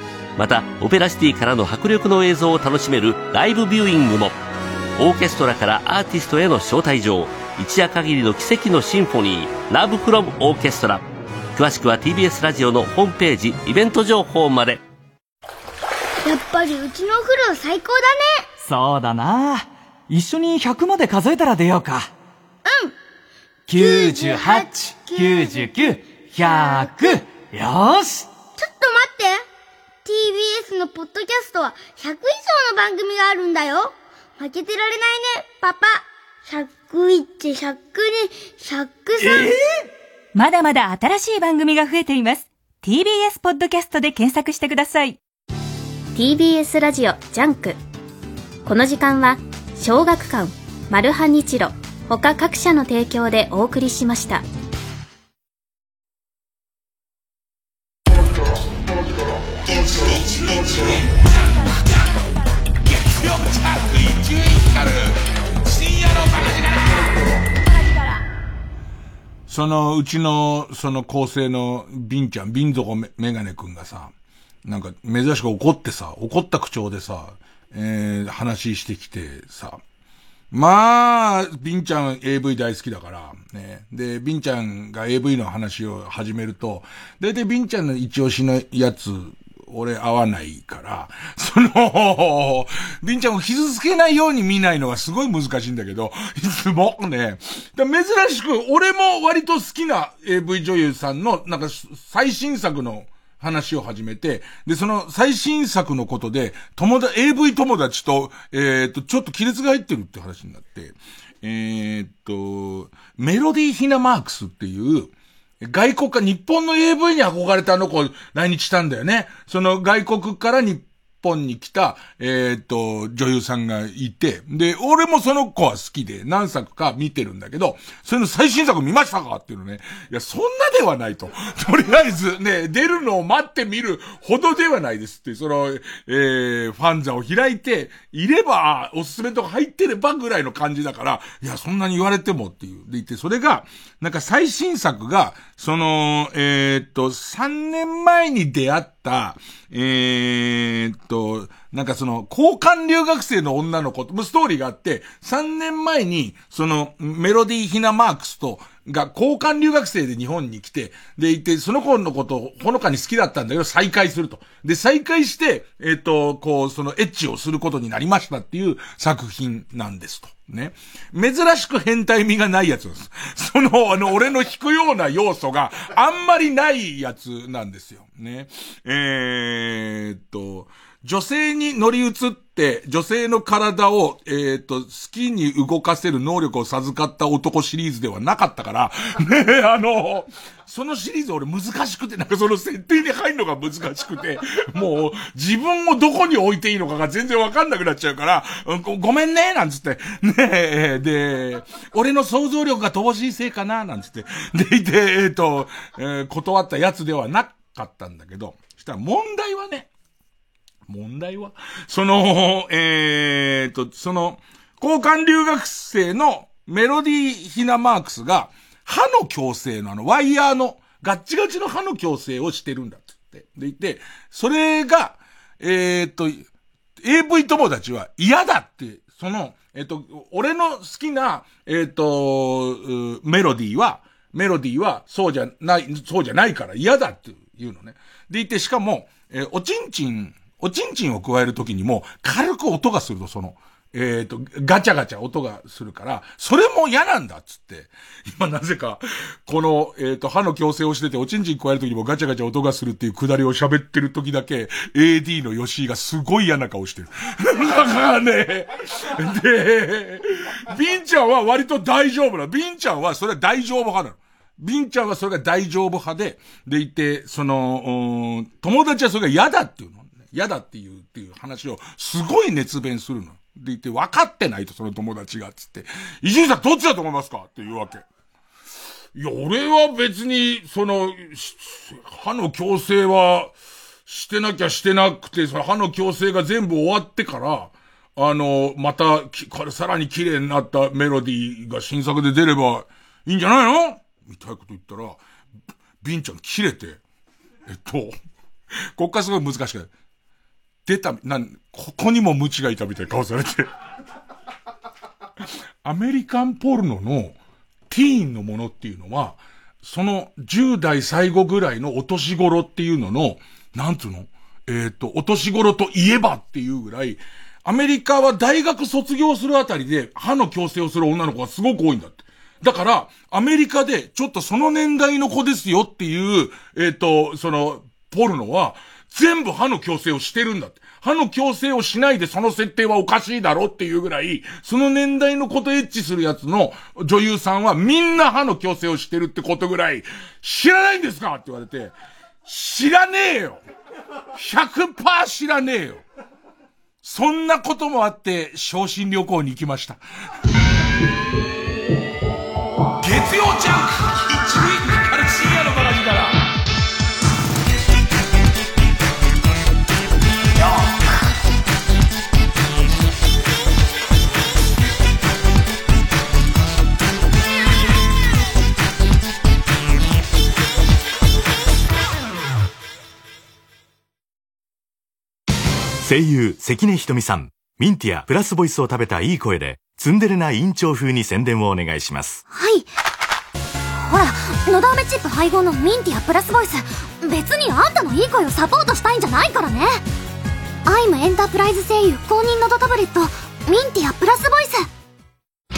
またオペラシティからの迫力の映像を楽しめるライブビューイングも。オーケストラからアーティストへの招待状。一夜限りの奇跡のシンフォニーラブフロムオーケストラ。詳しくは TBS ラジオのホームページイベント情報まで。やっぱりうちのお風呂最高だね。そうだな。一緒に100まで数えたら出ようか。うん。9899 100よし。ちょっと待って。TBS のポッドキャストは100以上の番組があるんだよ負けてられないね、パパ。101、102、えー、まだまだ新しい番組が増えています。TBS ポッドキャストで検索してください。TBS ラジオジャンク。この時間は、小学館、マルハニチロ、他各社の提供でお送りしました。NHK. る深夜のそのうちの、その構成のビンちゃん、ビン底メメガネくんがさ、なんか珍しく怒ってさ、怒った口調でさ、えー、話してきてさ、まあ、ビンちゃん AV 大好きだから、ね。で、ビンちゃんが AV の話を始めると、だいたいビンちゃんの一押しのやつ俺合わないから、その、ビンちゃんを傷つけないように見ないのがすごい難しいんだけど、いつもね、珍しく俺も割と好きな AV 女優さんの、なんか最新作の話を始めて、で、その最新作のことで、友達、AV 友達と、えっ、と、ちょっと亀裂が入ってるって話になって、えっ、と、メロディーヒナマークスっていう、外国か、日本の AV に憧れたあの子来日したんだよね。その外国から日本に来た、えっ、ー、と、女優さんがいて、で、俺もその子は好きで何作か見てるんだけど、それの最新作見ましたかっていうのね。いや、そんなではないと。とりあえずね、出るのを待ってみるほどではないですって、その、えー、ファンザを開いて、いれば、おすすめとか入ってればぐらいの感じだから、いや、そんなに言われてもっていう。で言って、それが、なんか最新作が、その、えー、っと、3年前に出会った、えー、っと、なんかその、交換留学生の女の子と、ストーリーがあって、3年前に、その、メロディーヒナマークスと、が交換留学生で日本に来て、でいて、その子のことをほのかに好きだったんだけど、再会すると。で、再会して、えっ、と、こう、そのエッチをすることになりましたっていう作品なんですと。ね。珍しく変態味がないやつです。その、あの、俺の引くような要素があんまりないやつなんですよ。ね。えー、っと、女性に乗り移って、女性の体を、えっ、ー、と、好きに動かせる能力を授かった男シリーズではなかったから、ね、あの、そのシリーズ俺難しくて、なんかその設定に入るのが難しくて、もう自分をどこに置いていいのかが全然わかんなくなっちゃうから、ごごめんね、なんつって。ねえ、で、俺の想像力が乏しいせいかな、なんつって。でいて、えっ、ー、と、えー、断ったやつではなかったんだけど、したら問題はね、問題は？その、えー、と、その、交換留学生のメロディーヒナマークスが、歯の矯正のあの、ワイヤーの、ガッチガチの歯の矯正をしてるんだって。でいて、それが、えー、と、AV 友達は嫌だって、その、えっ、と、俺の好きな、えっ、と、メロディーは、メロディーはそうじゃない、そうじゃないから嫌だっていうのね。でいて、しかも、えー、おちんちんおちんちんを加えるときにも、軽く音がすると、その、えっ、ー、と、ガチャガチャ音がするから、それも嫌なんだっつって、今なぜか、この、えっ、ー、と、歯の矯正をしてて、おちんちん加えるときにもガチャガチャ音がするっていうくだりを喋ってるときだけ、AD の吉井がすごい嫌な顔してる。だからね、で、ビンちゃんは割と大丈夫なビンちゃんはそれは大丈夫派なの。ビンちゃんはそれが大丈夫派で、でいて、その、友達はそれが嫌だっていうの。嫌だっていう、っていう話を、すごい熱弁するの。で言って、分かってないと、その友達が、つって。伊集院さんどっちだと思いますか？っていうわけ。いや、俺は別に、その、歯の矯正は、してなきゃしてなくて、その歯の矯正が全部終わってから、あの、また、さらに綺麗になったメロディーが新作で出ればいいんじゃないの？みたいなこと言ったら、ビンちゃん切れて、えっと、こっからすごい難しく出た、なん、ここにも無知がいたみたいな顔されて。アメリカンポルノのティーンのものっていうのは、その10代最後ぐらいのお年頃っていうのの、なんつうの？えっ、ー、と、お年頃といえばっていうぐらい、アメリカは大学卒業するあたりで歯の矯正をする女の子がすごく多いんだって。だから、アメリカでちょっとその年代の子ですよっていう、えっ、ー、と、その、ポルノは、全部歯の矯正をしてるんだって。歯の矯正をしないでその設定はおかしいだろっていうぐらい、その年代のことエッチするやつの女優さんはみんな歯の矯正をしてるってことぐらい、知らないんですかって言われて、知らねえよ !100% 知らねえよそんなこともあって、昇進旅行に行きました。月曜ジャンク声優関根ひとみさん。ミンティアプラスボイスを食べたいい声でツンデレな委員長風に宣伝をお願いします。はい。ほらのだめチップ配合のミンティアプラスボイス。別にあんたのいい声をサポートしたいんじゃないからね。アイムエンタープライズ声優公認のドタブレットミンティアプラスボイス。